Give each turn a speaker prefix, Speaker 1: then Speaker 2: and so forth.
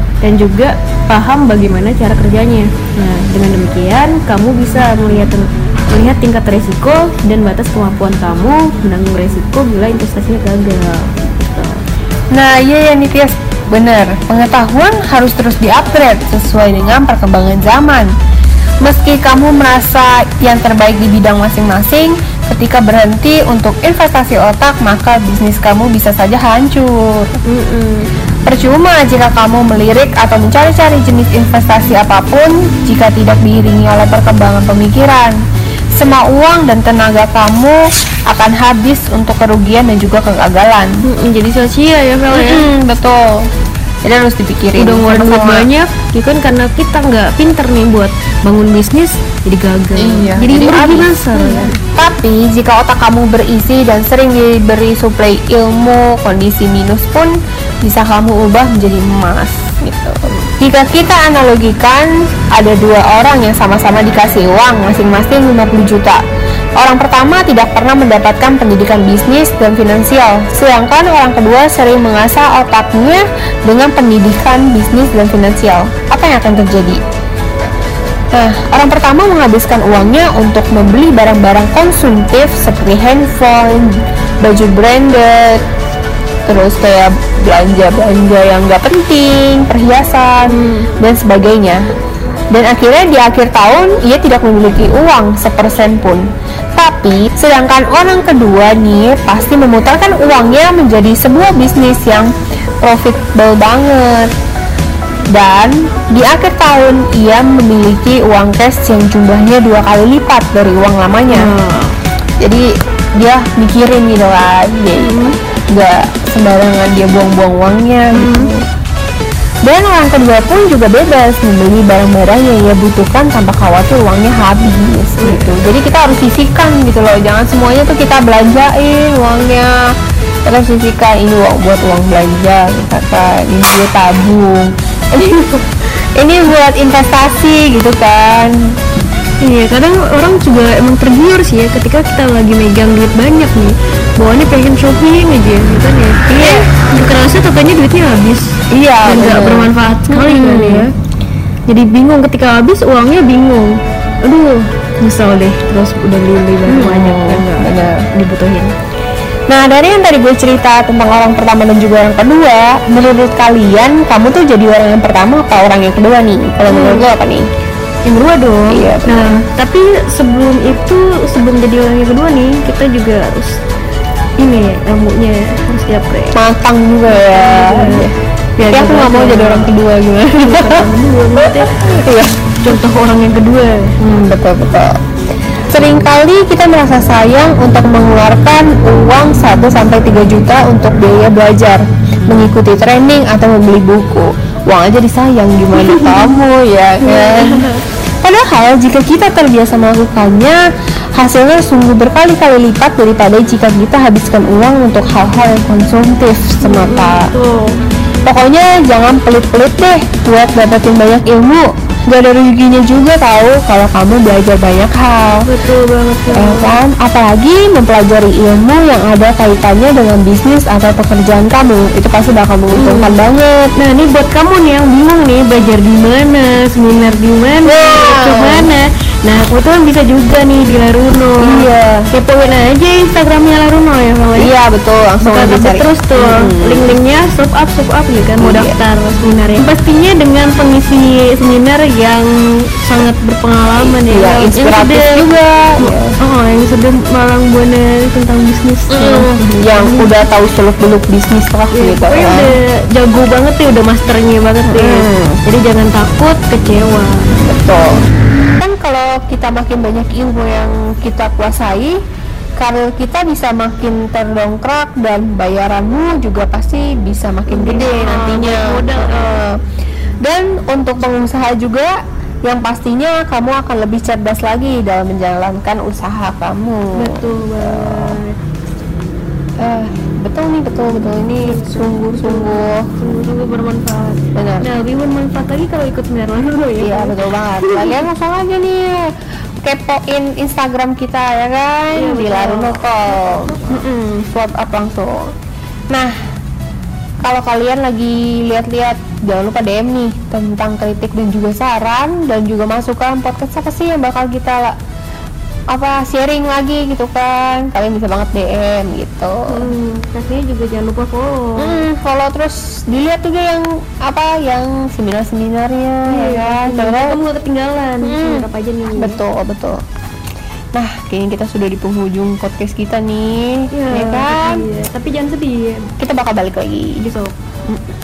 Speaker 1: dan juga paham bagaimana cara kerjanya. Nah, dengan demikian kamu bisa melihat melihat tingkat resiko dan batas kemampuan kamu menanggung resiko bila investasinya gagal.
Speaker 2: Nah, iya ya nih Tias, bener. Pengetahuan harus terus diupgrade sesuai dengan perkembangan zaman. Meski kamu merasa yang terbaik di bidang masing-masing, ketika berhenti untuk investasi otak, maka bisnis kamu bisa saja hancur.
Speaker 1: Mm-mm.
Speaker 2: Percuma jika kamu melirik atau mencari-cari jenis investasi apa pun jika tidak diiringi oleh perkembangan pemikiran. Semua uang dan tenaga kamu akan habis untuk kerugian dan juga kegagalan.
Speaker 1: Mm-mm, jadi sia-sia ya Vel ya.
Speaker 2: Mm-mm, betul. Jadi harus dipikirin.
Speaker 1: udah ngeluarin duit banyak ya kan karena kita nggak pinter nih buat bangun bisnis jadi gagal
Speaker 2: Iya,
Speaker 1: jadi,
Speaker 2: jadi
Speaker 1: merugi masa ya
Speaker 2: Tapi jika otak kamu berisi dan sering diberi suplai ilmu, kondisi minus pun bisa kamu ubah menjadi emas gitu. Jika kita analogikan ada dua orang yang sama-sama dikasih uang masing-masing 50 juta. Orang pertama tidak pernah mendapatkan pendidikan bisnis dan finansial, sedangkan orang kedua sering mengasah otaknya dengan pendidikan bisnis dan finansial. Apa yang akan terjadi? Nah, orang pertama menghabiskan uangnya untuk membeli barang-barang konsumtif seperti handphone, baju branded, terus kayak belanja-belanja yang nggak penting, perhiasan, dan sebagainya. Dan akhirnya di akhir tahun ia tidak memiliki uang sepersen pun. Tapi sedangkan orang kedua nih pasti memutarkan uangnya menjadi sebuah bisnis yang profitable banget. Dan di akhir tahun ia memiliki uang cash yang jumlahnya dua kali lipat dari uang lamanya. Jadi dia mikirin gitu lah dia nggak sembarangan dia buang-buang uangnya gitu dan orang kedua pun juga bebas membeli barang-barang yang ia butuhkan tanpa khawatir uangnya habis gitu jadi kita harus sisihkan gitu loh jangan semuanya tuh kita belanjain uangnya kita sisihkan ini uang buat uang belanja misalkan ini dia tabung ini ini buat investasi gitu kan
Speaker 1: Iya, kadang orang juga emang tergiur sih ya ketika kita lagi megang duit banyak nih. Bawaannya pengen shopping aja gitu kan ya. Iya. Kerasa totalnya duitnya habis.
Speaker 2: Iya
Speaker 1: Dan nggak bermanfaat sekali kan
Speaker 2: Hmm.
Speaker 1: ya. Jadi bingung ketika habis uangnya bingung. Aduh, nyesel deh terus udah beli baru
Speaker 2: Hmm,
Speaker 1: banyak kan nggak dibutuhin
Speaker 2: Nah dari yang tadi gue cerita tentang orang pertama dan juga orang kedua, menurut kalian kamu tuh jadi orang yang pertama apa orang yang kedua nih? Kalau menurut lo apa nih?
Speaker 1: yang kedua dong
Speaker 2: Iya,
Speaker 1: nah tapi sebelum itu sebelum jadi orang yang kedua nih kita juga harus ini ilmunya harus diupgrade
Speaker 2: Matang juga ya. Nggak mau jadi orang kedua gimana?
Speaker 1: orang kedua maksudnya
Speaker 2: Iya.
Speaker 1: contoh orang yang kedua
Speaker 2: Hmm, betul betul. Seringkali kita merasa sayang untuk mengeluarkan uang 1 sampai 3 juta untuk biaya belajar, mengikuti training atau membeli buku. Uang aja disayang gimana kamu ya kan? Padahal jika kita terbiasa melakukannya, hasilnya sungguh berkali-kali lipat daripada jika kita habiskan uang untuk hal-hal yang konsumtif semata. Pokoknya jangan pelit-pelit deh buat dapetin banyak ilmu. Gak ada ruginya juga tahu kalau kamu belajar banyak hal.
Speaker 1: betul banget
Speaker 2: Ya kan? Apalagi mempelajari ilmu yang ada kaitannya dengan bisnis atau pekerjaan kamu. Itu pasti bakal menguntungkan banget.
Speaker 1: Nah ini buat kamu nih yang bingung nih belajar di mana, seminar di mana,
Speaker 2: Wow.
Speaker 1: ke mana. Nah kebetulan bisa juga nih di Laruno.
Speaker 2: Iya.
Speaker 1: Kepoin aja Instagramnya Laruno ya kalau ya.
Speaker 2: Iya betul, langsung
Speaker 1: Buka
Speaker 2: aja cari.
Speaker 1: terus tuh
Speaker 2: Hmm.
Speaker 1: link-linknya sub up sub up ya kan mau
Speaker 2: Iya.
Speaker 1: daftar seminarnya pastinya dengan pengisi seminar yang sangat berpengalaman ya yang
Speaker 2: inspiratif
Speaker 1: sudah-
Speaker 2: juga. Iya.
Speaker 1: oh yang sudah malang buana tentang bisnis
Speaker 2: Hmm, yang udah tahu seluk beluk bisnis lah
Speaker 1: Iya,
Speaker 2: gitu kan.
Speaker 1: udah jago banget ya, udah masternya banget ya.
Speaker 2: Hmm.
Speaker 1: Jadi jangan takut kecewa.
Speaker 2: Betul. Kalau kita makin banyak ilmu yang kita kuasai, karir kita bisa makin terdongkrak dan bayaranmu juga pasti bisa makin gede nantinya.
Speaker 1: modal.
Speaker 2: Heeh. Dan untuk pengusaha juga yang pastinya kamu akan lebih cerdas lagi dalam menjalankan usaha kamu.
Speaker 1: Betul banget.
Speaker 2: Eh, betul nih, betul betul ini sungguh-sungguh
Speaker 1: Sungguh-sungguh bermanfaat.
Speaker 2: benar.
Speaker 1: Nah, lebih bermanfaat lagi kalau ikut dulu ya.
Speaker 2: Iya betul banget. Kalian langsung aja nih kepoin Instagram kita ya kan
Speaker 1: Iya,
Speaker 2: di
Speaker 1: betul.
Speaker 2: Laruno.com. Mm-mm, Swipe up langsung. Nah, kalau kalian lagi lihat-lihat jangan lupa DM nih tentang kritik dan juga saran dan juga masukan podcast apa sih yang bakal kita apa sharing lagi gitu kan kalian bisa banget DM gitu
Speaker 1: Hmm, pastinya juga jangan lupa follow.
Speaker 2: Hmm, follow terus dilihat juga yang apa yang seminar-seminarnya ya kan
Speaker 1: Jangan
Speaker 2: Karena-
Speaker 1: kamu gak ketinggalan.
Speaker 2: Hmm.
Speaker 1: Seminar apa aja nih?
Speaker 2: Betul, betul. Nah, kayaknya kita sudah di penghujung podcast kita nih,
Speaker 1: Iya,
Speaker 2: ya kan?
Speaker 1: iya. Tapi jangan sedih.
Speaker 2: Kita bakal balik lagi.
Speaker 1: Besok.